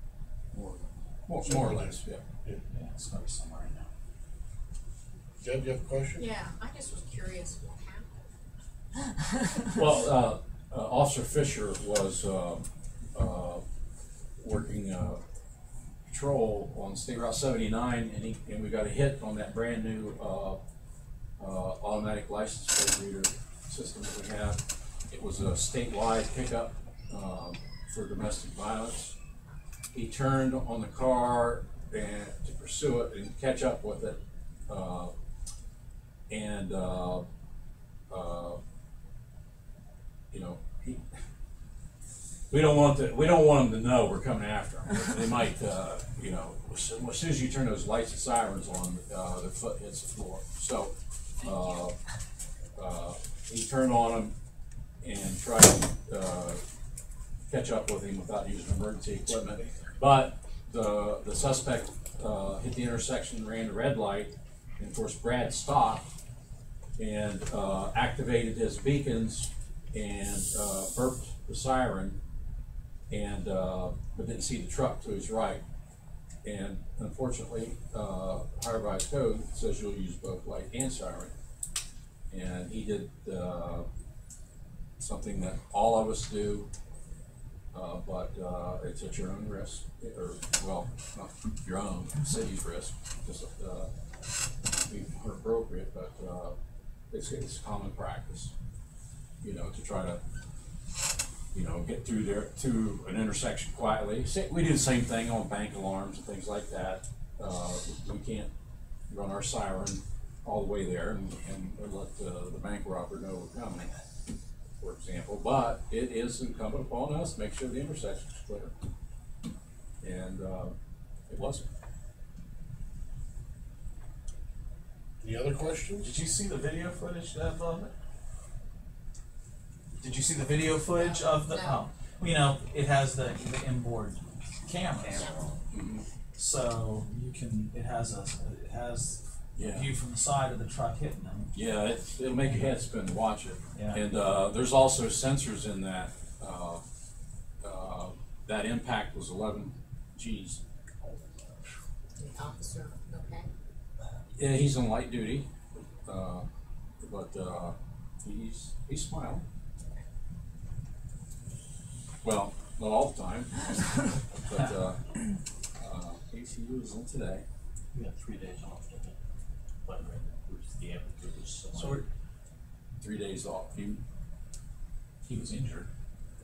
More, more or less, yeah. Yeah, it's gotta be somewhere in there. Deb, you have a question? Yeah, I just was curious what happened. Well, uh, uh, Officer Fisher was, um uh, working, uh, patrol on State Route seventy-nine, and he, and we got a hit on that brand-new, uh, uh, automatic license plate reader system that we have. It was a statewide pickup, um, for domestic violence. He turned on the car and, to pursue it and catch up with it, uh, and, uh, uh, you know, he, we don't want to, we don't want them to know we're coming after them. They might, uh, you know, as soon as soon as you turn those lights and sirens on, uh, their foot hits the floor. So, uh, uh, he turned on him and tried to, uh, catch up with him without using emergency equipment. But the, the suspect, uh, hit the intersection, ran the red light, and of course Brad stopped and uh, activated his beacons and uh, burped the siren and uh, but didn't see the truck to his right. And unfortunately, uh, higher by code says you'll use both light and siren. And he did uh, something that all of us do, uh, but uh, it's at your own risk, or well, not your own city's risk, just uh, be more appropriate, but, uh, it's, it's common practice, you know, to try to, you know, get through there, to an intersection quietly. Sa- We do the same thing on bank alarms and things like that. Uh, we can't run our siren all the way there and, and let the, the bank robber know we're coming, for example. But it is incumbent upon us to make sure the intersection's clear. And, uh, it wasn't. Any other questions? Did you see the video footage of um, Did you see the video footage of the? No. Oh, you know, it has the, the inboard cameras, Mhm. so you can. It has a. It has Yeah. a view from the side of the truck hitting them. Yeah, it, it'll make your head spin to watch it. Yeah. And, uh, there's also sensors in that, uh, uh, that impact was eleven Gs. The officer, okay? Yeah, he's on light duty, uh, but, uh, he's, he's smiling. Well, not all the time, but, uh, uh, ACU is in today. We got three days off, didn't we? But, right, it was the applicant was somebody- So we're three days off. He, He was injured.